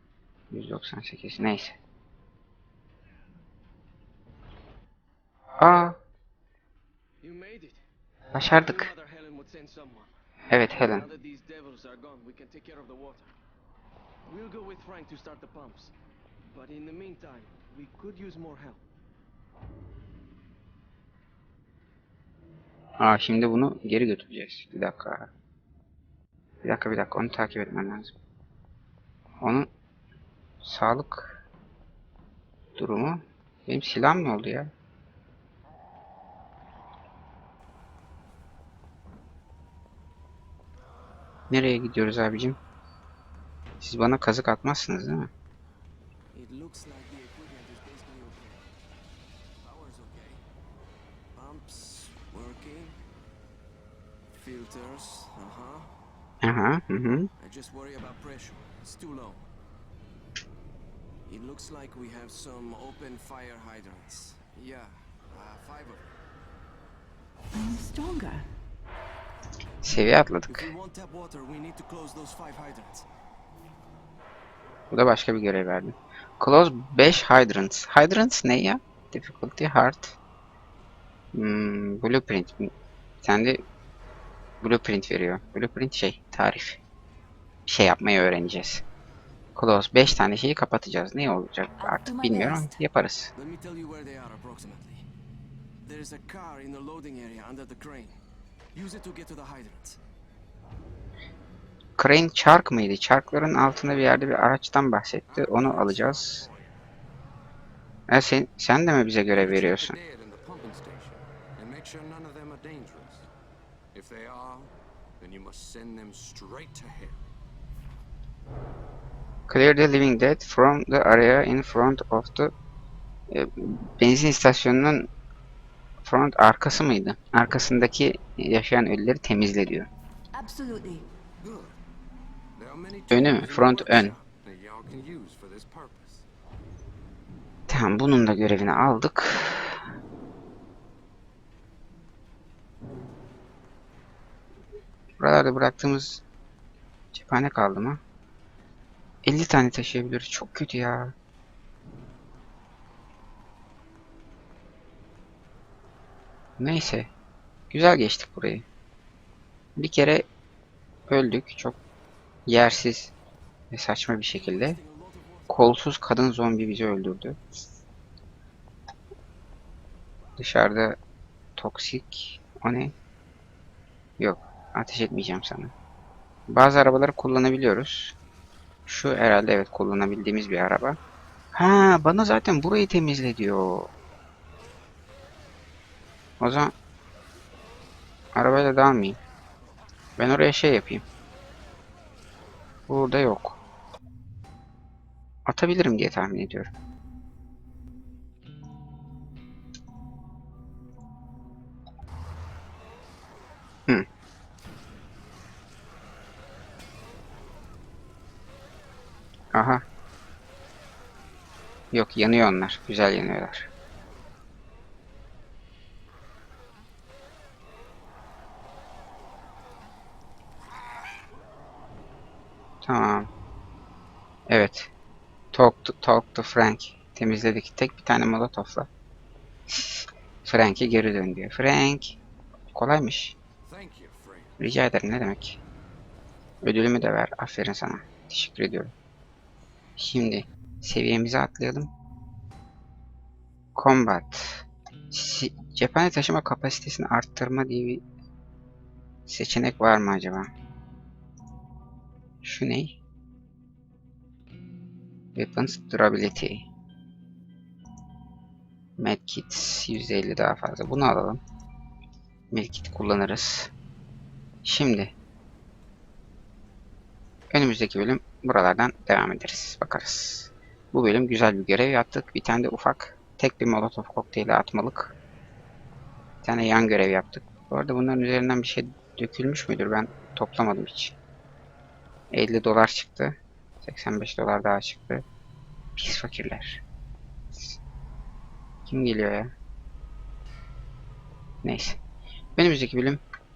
198 neyse. Aa başardık. Evet Helen. We'll go with Frank to start the pumps. But in the meantime, we could use more help. Aa şimdi bunu geri götüreceğiz. Bir dakika. Bir dakika bir dakika onu takip etmem lazım. Onun sağlık durumu benim silahım mı oldu ya? Nereye gidiyoruz abicim? Siz bana kazık atmazsınız değil mi? Filters, uh-huh. I just worry about pressure. It's too low. It looks like we have some open fire hydrants. Yeah, uh, five of them. I'm stronger. Seviye atladık. we want tap water, we need to close those five hydrants. Bu da başka bir görev verdi. Close 5 hydrants. Hydrants ne ya? Difficulty hard. Hmm, blueprint. Sen de blueprint veriyor. Blueprint şey, tarif. Bir şey yapmayı öğreneceğiz. Close 5 tane şeyi kapatacağız. Ne olacak artık bilmiyorum. Yaparız. Let me tell you where they are approximately. There is a car in the loading area under the crane. Use it to get to the hydrants. Crane Shark mıydı? Shark'ların altında bir yerde bir araçtan bahsetti. Onu alacağız. Ha, sen, sen de mi bize görev veriyorsun? Straight to hell. Clear the living dead from the area in front of the e, benzin istasyonunun front arkası mıydı? Arkasındaki yaşayan ölüleri temizle diyor. Absolutely. Önü mü? Front, ön. Tamam bunun da görevini aldık. Buralarda bıraktığımız cephane kaldı mı? 50 tane taşıyabiliriz. Çok kötü ya. Neyse. Güzel geçtik burayı. Bir kere öldük. Çok yersiz ve saçma bir şekilde. Kolsuz kadın zombi bizi öldürdü. Dışarıda toksik o ne? Yok. Ateş etmeyeceğim sana. Bazı arabaları kullanabiliyoruz. Şu herhalde evet kullanabildiğimiz bir araba. Ha bana zaten burayı temizle diyor. O zaman arabayla dalmayayım. Ben oraya şey yapayım. Burada yok. Atabilirim diye tahmin ediyorum. Yok yanıyor onlar. Güzel yanıyorlar. Tamam. Evet. Talk to, talk to Frank. Temizledik. Tek bir tane molotofla. Frank'e geri dön diyor. Frank. Kolaymış. Rica ederim ne demek. Ödülümü de ver. Aferin sana. Teşekkür ediyorum. Şimdi seviyemizi atlayalım. Combat. Cephane taşıma kapasitesini arttırma diye bir seçenek var mı acaba? Şu ne? Weapons Durability. Medkit %50 daha fazla. Bunu alalım. Medkit kullanırız. Şimdi önümüzdeki bölüm buralardan devam ederiz. Bakarız. Bu bölüm güzel bir görev yaptık. Bir tane de ufak tek bir molotof kokteyli atmalık. Bir tane yan görev yaptık. Bu arada bunların üzerinden bir şey dökülmüş müdür? Ben toplamadım hiç. 50 dolar çıktı. 85 dolar daha çıktı. Pis fakirler. Kim geliyor ya? Neyse. Önümüzdeki bölüm